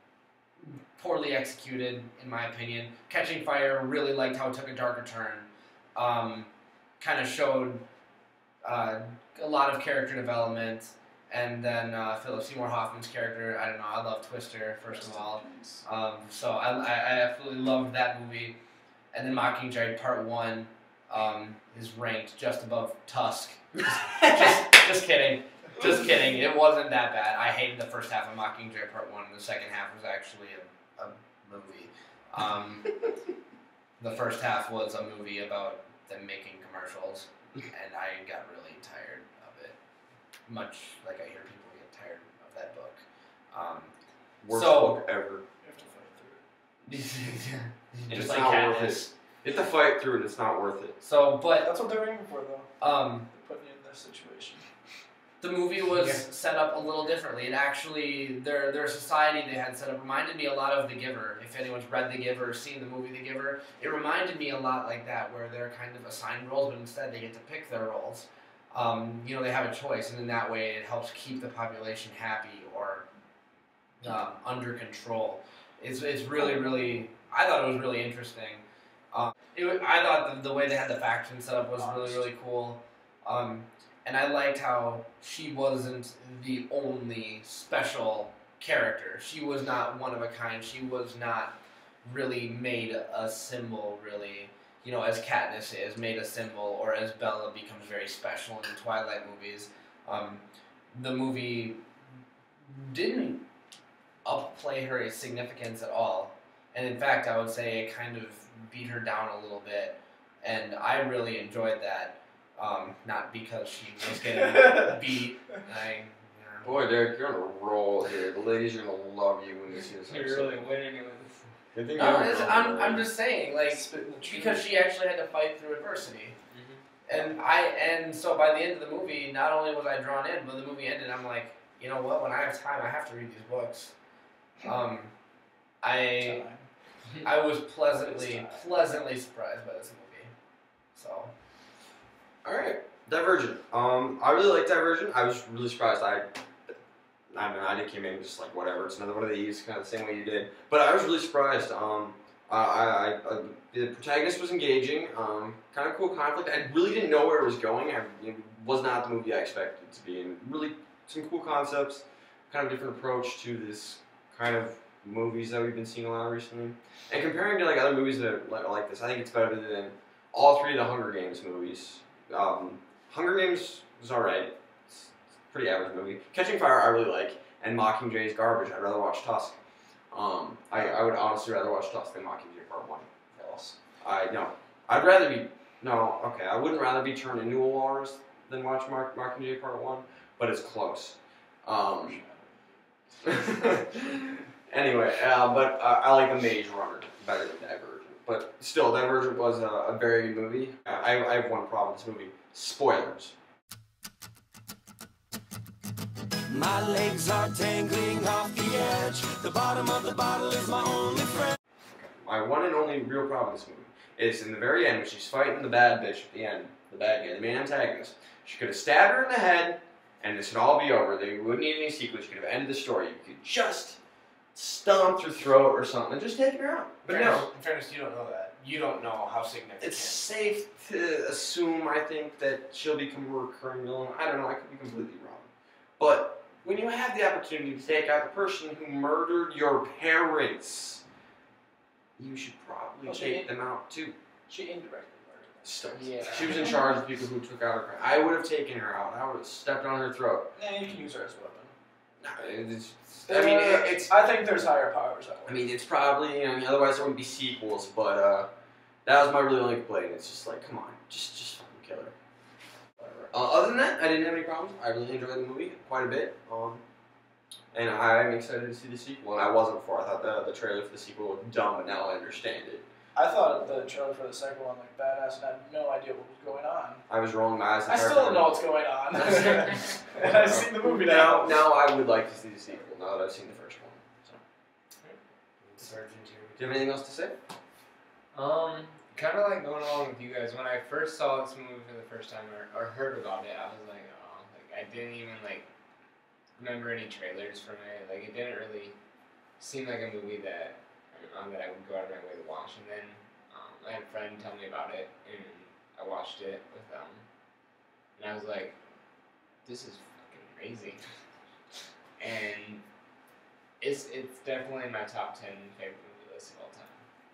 poorly executed, in my opinion. Catching Fire, really liked how it took a darker turn. Um, kind of showed uh, a lot of character development. And then uh, Philip Seymour Hoffman's character, I don't know, I love Twister, first of all. Um, so I, I, I absolutely loved that movie. And then Mockingjay Part 1 um, is ranked just above Tusk. just, just kidding. Just kidding. It wasn't that bad. I hated the first half of Mockingjay Part 1. The second half was actually a, a movie. Um, the first half was a movie about them making commercials, and I got really tired of it. Much like I hear people get tired of that book. Um, Worst So- book ever. You have to fight through just it's like not worth Katniss. You have to fight through it. It's not worth it. So, but That's what they're aiming for, though. um, They're putting you in this situation. the movie was Yeah. set up a little differently. It actually their their society they had set up reminded me a lot of The Giver. If anyone's read The Giver or seen the movie The Giver, it reminded me a lot like that, where they're kind of assigned roles, but instead they get to pick their roles. Um, you know, they have a choice, and in that way, it helps keep the population happy or um, under control. It's it's really really. I thought it was really interesting. Um, it, I thought the, the way they had the faction set up was really really cool. Um, and I liked how she wasn't the only special character. She was not one of a kind. She was not really made a symbol, really. You know, as Katniss is made a symbol, or as Bella becomes very special in the Twilight movies. Um, the movie didn't upplay her significance at all. And in fact, I would say it kind of beat her down a little bit. And I really enjoyed that. Um, not because she was getting beat. I, yeah. Boy, Derek, you're on a roll here. The ladies are gonna love you when they see this You're episode. really winning with Good thing No, you're it's, I'm. I'm just saying, like, Spit in the truth. because she actually had to fight through adversity. And I and so by the end of the movie, not only was I drawn in, but the movie ended. I'm like, you know what? When I have time, I have to read these books. Um, I Time. I was pleasantly pleasantly surprised by this movie. So All right, Divergent. Um, I really like Divergent. I was really surprised. I I mean, I did came in just like whatever. It's another one of these, kind of the same way you did. But I was really surprised. Um, I, I, I, the protagonist was engaging. Um, kind of cool conflict. I really didn't know where it was going. I, it was not the movie I expected it to be. And really, some cool concepts. Kind of different approach to this kind of movies that we've been seeing a lot recently. And comparing to like other movies that are like, this, I think it's better than all three of the Hunger Games movies. Um, Hunger Games was alright. It's, pretty average movie. Catching Fire I really like, and Mockingjay is garbage. I'd rather watch Tusk. Um, I, I would honestly rather watch Tusk than Mockingjay Part One. Else. I no. I'd rather be no. Okay, I wouldn't rather be turned into a walrus than watch Mark Mockingjay Part One, but it's close. Um, anyway, uh, but uh, I like The Maze Runner better than Divergent. But still, Divergent was a, a very good movie. I, I have one problem with this movie. Spoilers. My legs are tangling off the edge. The bottom of the bottle is my only friend. My one and only real problem with this movie is in the very end when she's fighting the bad bitch at the end, the bad guy, the main antagonist. She could have stabbed her in the head, and this would all be over. They wouldn't need any sequels. You could have ended the story. You could just stomped her throat or something and just take her out. But fairness, no, in fairness, you don't know that. You don't know how significant. it's safe to assume, I think, that she'll become a recurring villain. I don't know, I could be completely wrong. But when you have the opportunity to take out the person who murdered your parents, you should probably oh, Okay. take them out too. She indirectly murdered. So, Yeah. She was in charge of people who took out her parents. I would have taken her out. I would have stepped on her throat. Yeah, you can use her as a weapon. It's, I mean, it, it's I think there's higher powers. I mean, it's probably, you know, otherwise there wouldn't be sequels, but uh, that was my really only complaint. It's just like, come on, just just fucking kill her. Uh, other than that, I didn't have any problems. I really enjoyed the movie quite a bit. Um, and I'm excited to see the sequel. And I wasn't before. I thought the, the trailer for the sequel looked dumb, but now I understand it. I thought the trailer for the second one looked badass, and I had no idea what was going on. I was rolling my eyes. I still don't know what's going on. and I've seen the movie Now, now. now I would like to see the sequel. Now that I've seen the first one. So, Sergeant do you have anything else to say? Um, kind of like going along with you guys. When I first saw this movie for the first time or, or heard about it, I was like, oh, like I didn't even like remember any trailers from it. Like it didn't really seem like a movie that um, that I would go out of my way to watch. And then um, I had a friend tell me about it, and I watched it with them, and I was like, this is fucking amazing. and it's it's definitely in my top ten favorite movie list of all time.